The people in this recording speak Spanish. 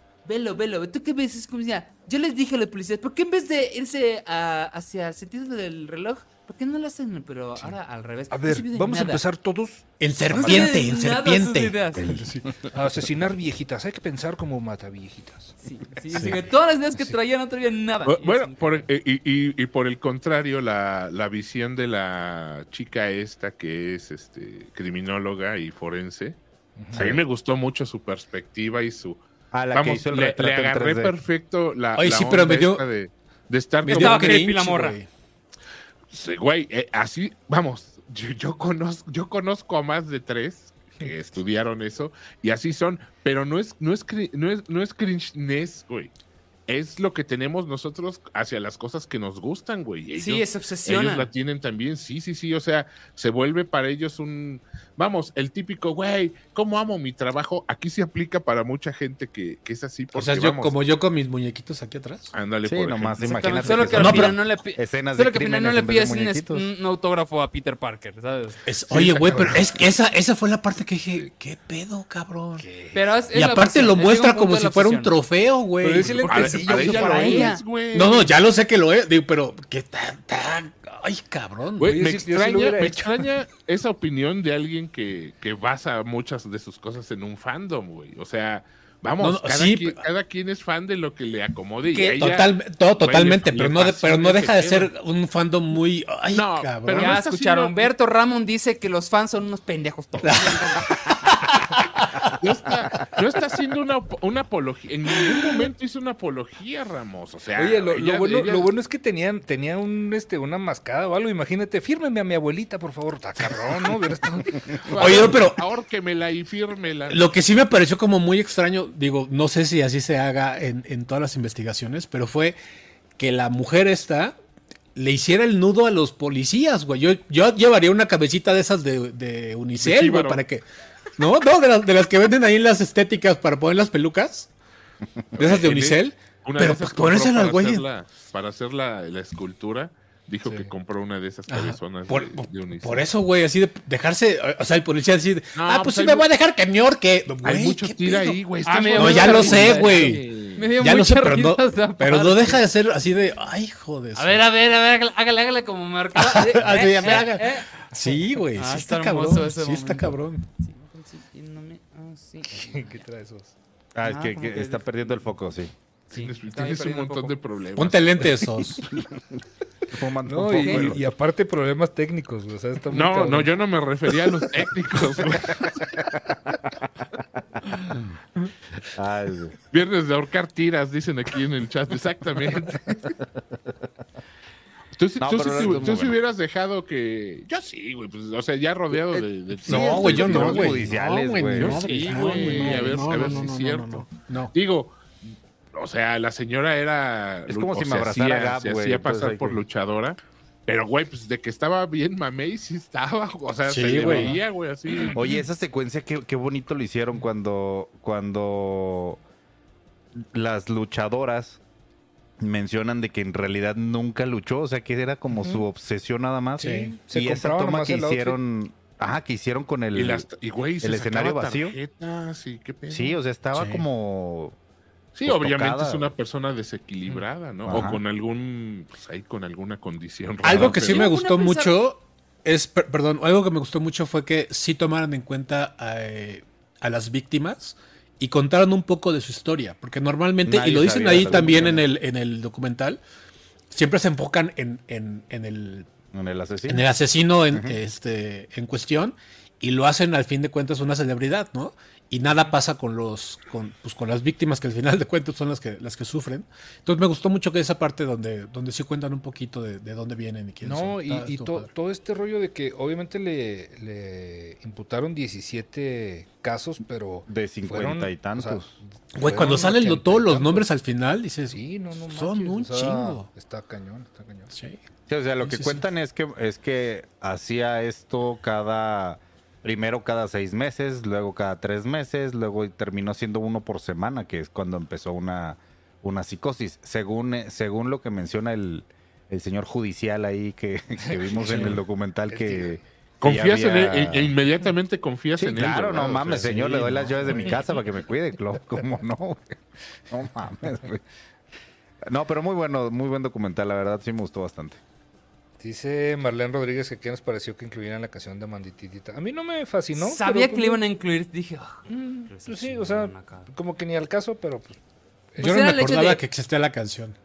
Velo, velo. ¿Tú qué ves? Es como decía, Yo les dije a los policías, ¿por qué en vez de irse a- hacia el sentido del reloj, ¿por qué no lo hacen? Pero ahora al revés. A No ver, sirve de vamos a nada. empezar todos En No serpiente, sirve en de nada sus serpiente. ideas. a asesinar viejitas. Hay que pensar como mata viejitas. Sí, sí, sí, que Todas las ideas que traían no traían nada. Bu- Bueno, por- eh, y, y- y por el contrario, la, la visión de la chica esta que es este criminóloga y forense, a mí me gustó mucho su perspectiva y su... A Ah, la que vamos, hizo el le- le, retrato en agarré 3D. perfecto la, Oye, la sí, pero me onda dio- esta de, de estar Me como- dio Estaba cringe, creepy la morra. güey. Sí, güey, eh, así, vamos, yo, yo conozco, yo conozco a más de tres que estudiaron eso y así son, pero no es, no es, cri- no es, no es cringeness, güey. Es lo que tenemos nosotros hacia las cosas que nos gustan, güey. Ellos- sí, se ellos obsesionan. la tienen también, sí, sí, sí. O sea, se vuelve para ellos un. Vamos, el típico, güey, ¿cómo amo mi trabajo? Aquí se aplica para mucha gente que, que es así. O Porque, sea, yo, vamos, como yo con mis muñequitos aquí atrás. Ándale, Sí, por nomás, ejemplo. Exactamente, imagínate. Solo que que son al No, pero- final no le pi- escenas solo de que al final no crímenes le mm, en vez de pides un, es- muñequitos. un autógrafo a Peter Parker, ¿sabes? Es- oye, güey, pero es que esa, esa fue la parte que dije, ¿qué pedo, cabrón? Pero es- es Y la aparte obsesión, lo es muestra un punto como de si la fuera un obsesión. trofeo, Pero güey. es el A ver, lentecillo para que ella para lo ella. es, güey. No, no, ya lo sé que lo es, digo, pero qué tan, tan, ay, cabrón. Güey, Oye, me, sí, yo sí lo extraña, hubiera me hecho. extraña esa opinión de alguien que, que basa muchas de sus cosas en un fandom, güey. O sea, vamos, No, no, cada, sí, quien, pero- cada quien es fan de lo que le acomode. Y Que a ella, Total, todo, güey, totalmente, le- pero le no, de- pero fascina no deja de ese ser un fandom muy, ay, No, cabrón. pero Ya no está escucharon, haciendo- Humberto Ramón dice que los fans son unos pendejos todos. No está, no está haciendo una, op- una apología. En ningún momento hizo una apología, Ramos. O sea, Oye, lo, lo ella- bueno, ella- lo bueno es que tenían, tenía un, este, una mascada o algo. Imagínate, fírmeme a mi abuelita, por favor. Está cabrón, ¿no? Hubiera estado- Oye, no, pero- Ahórquemela y fírmela. Lo que sí me pareció como muy extraño, digo, no sé si así se haga en, en todas las investigaciones, pero fue que la mujer esta le hiciera el nudo a los policías, güey. Yo, yo llevaría una cabecita de esas de, de De Unicel, güey, jíbaro. para que... No, no, de las, de las que venden ahí en las estéticas para poner las pelucas. De esas de Oye, Unicel. Una Pero de esas pa- ponérsela compró al güey. Para hacer, la, para hacer la, la escultura, dijo Sí. que compró una de esas Ajá, cabezonas Por, de, por- de Unicel. por eso, güey, así de dejarse, o sea, el policía así, de, No, ah, pues, pues sí hay me mu- voy a dejar que New York, que, Hay güey, mucho qué tira pedo. ahí, güey. Ah, Estás me- jodiendo No, ya la lo sé, vida, güey. Me dio Ya lo mucha sé, pero risa no, esa pero no parte. deja de ser así de, ay, joder. A ver, a ver, a ver, hágale, hágale, hágale como marca. Eh, Así, eh, a ver, eh, hágale. eh. Sí, güey, Ah, sí está está, hermoso cabrón. ese Sí está momento. cabrón. Sí, sí, y no me- ah, sí. ¿Qué trae esos? Ah, es Ah, que, como que que- está perdiendo el foco, sí. Tienes, Sí, está ahí tienes un perdiendo un montón poco. de problemas. Ponte lentes, Sos. Fumando No, un y, poco, y- güey. y aparte problemas técnicos, güey, o sea, está muy No, cabrón. no, yo no me refería a los técnicos, güey. Ay, güey. Viernes de ahorcar tiras, dicen aquí en el chat, exactamente. Tú, si- No, tú, pero si- no es tú muy si bueno. hubieras dejado que. Yo sí, güey. Pues, o sea, ya rodeado de. de- Eh, Sí, No, güey, yo de no, los güey. judiciales, No, güey, güey. no, Yo sí, no, güey, no, a ver- no, a ver no, si es no, cierto. no, No. Digo, o sea, la señora era. Es como o si me se abrazara hacía- Gap, se güey, hacía entonces pasar hay por que- luchadora. Pero, güey, pues de que estaba bien mamey, sí estaba. O sea, Sí, se le güey. veía, güey, así. Oye, esa secuencia, qué, qué bonito lo hicieron cuando, cuando las luchadoras mencionan de que en realidad nunca luchó, o sea que era como su obsesión nada más. Sí. Se y esa compraba toma nomás que el outfit. hicieron, ah, que hicieron con el, y, las, y, güey, se el sacaba escenario vacío. tarjetas y qué pedo. sí, o sea, estaba Sí. como Sí, pues, obviamente tocada, es una güey. persona desequilibrada, ¿no? Ajá. O con algún, pues ahí con alguna condición. rara, Algo que sí pero- me Yo me gustó puse a pensar- mucho es, per- perdón, algo que me gustó mucho fue que sí tomaran en cuenta eh, a las víctimas y contaron un poco de su historia, porque normalmente, Nadie y lo dicen sabía ahí la también en historia. el, en el documental, siempre se enfocan en, en, en el, en el asesino. en el asesino en, este, en cuestión y lo hacen al fin de cuentas una celebridad, ¿no? y nada pasa con los con, pues, con las víctimas que al final de cuentas son las que las que sufren. Entonces me gustó mucho que esa parte donde donde sí cuentan un poquito de, de dónde vienen y quiénes No, son. y, Está- y Ah, estuvo to- padre. todo este rollo de que obviamente le, le imputaron 17 casos, pero... De fueron, 50 y o sea, tantos. Güey, cuando fueron salen lo- 80 y todos los tantos. nombres al final dices, Sí, no, no son manches, un o sea, chingo. Está cañón, está cañón. Sí. Sí, o sea, lo Sí, que sí, sí. cuentan es que es que hacía esto cada primero cada seis meses, luego cada tres meses, luego terminó siendo uno por semana, que es cuando empezó una, una psicosis. Según eh, según lo que menciona el, el señor judicial ahí que, que vimos en el documental que Confías que ya en él había- e, e inmediatamente confías Sí, en él. claro, ¿verdad? no O mames, sea, señor, sí, le doy no, las llaves de mi casa para que me cuide, Clo. ¿Cómo no? güey? No mames, güey. No, pero muy bueno, muy buen documental, la verdad sí me gustó bastante. Dice Marlene Rodríguez que qué nos pareció que incluyeran la canción de Mandititita. A mí no me fascinó. Sabía pero, que le iban a incluir, dije. "Ah, pues, pues sí, o sea, acá". como que ni al caso, pero pues, Yo Pues no era me el hecho acordaba de- que existía la canción.